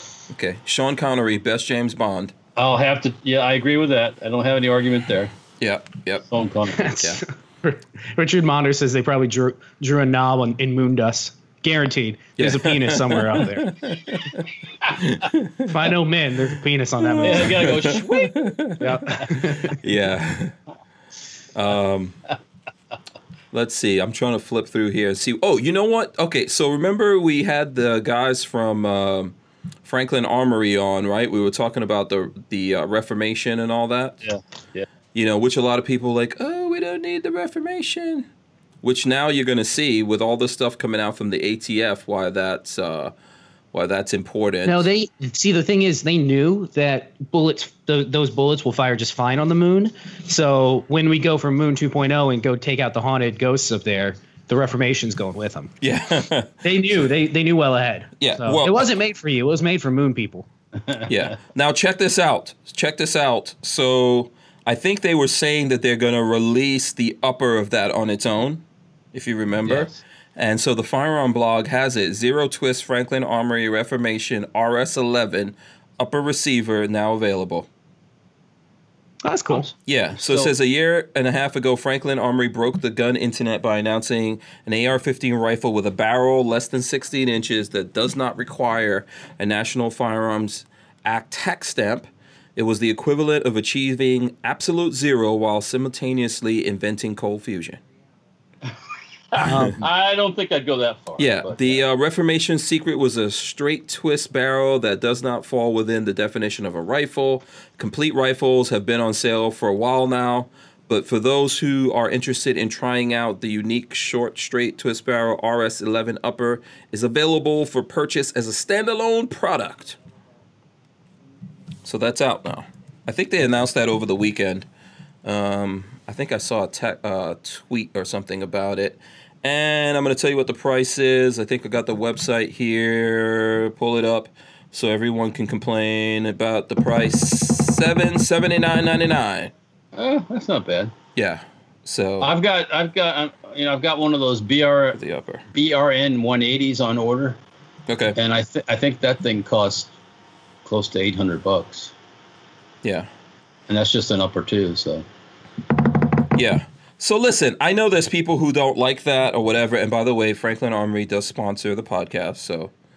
Okay, Sean Connery, best James Bond. I'll have to. Yeah, I agree with that. I don't have any argument there. Yeah, yep. Phone call. Yeah. Richard Monder says they probably drew drew a knob on, in moon dust. Guaranteed. There's a Yeah. penis somewhere out there. if I know men, there's a penis on that moon. Yeah, I gotta go. Sweep. Yeah. Yeah. um, let's see. I'm trying to flip through here and see. Oh, you know what? Okay, so remember we had the guys from um, Franklin Armory on, right? We were talking about the the uh, Reformation and all that. Yeah, yeah. You know, which a lot of people like. Oh, we don't need the Reformation. Which now you're going to see with all the stuff coming out from the ATF, why that's uh, why that's important. No, they see the thing is they knew that bullets th- those bullets will fire just fine on the moon. So when we go from Moon 2.0 and go take out the haunted ghosts up there, the Reformation's going with them. yeah. They knew they they knew well ahead. Yeah, So well- it wasn't made for you. It was made for moon people. yeah. Now check this out. Check this out. So I think they were saying that they're going to release the upper of that on its own, if you remember. Yes. And so the firearm blog has it: Zero Twist Franklin Armory Reformation RS11 upper receiver now available. Oh, that's cool. Yeah. So it So- says a year and a half ago, Franklin Armory broke the gun internet by announcing an AR 15 rifle with a barrel less than 16 inches that does not require a National Firearms Act tax stamp. It was the equivalent of achieving absolute zero while simultaneously inventing cold fusion. I don't think I'd go that far. Yeah, but- the uh, Reformation secret was a straight twist barrel that does not fall within the definition of a rifle. Complete rifles have been on sale for a while now, but for those who are interested in trying out the unique short straight twist barrel RS11 upper is available for purchase as a standalone product. So that's out now. I think they announced that over the weekend. Um, I think I saw a te- uh, tweet or something about it. And I'm going to tell you what the price is. I think I got the website here. Pull it up so everyone can complain about the price. Seven seventy nine ninety nine. Eh, that's not bad. Yeah. So I've got, I've got, um, you know, I've got one of those BR the upper. BRN 180s on order, Okay. and I, th- I think that thing costs close to 800 bucks. Yeah. and that's just an upper two. So Yeah. So listen, I know there's people who don't like that or whatever. And by the way, Franklin Armory does sponsor the podcast, so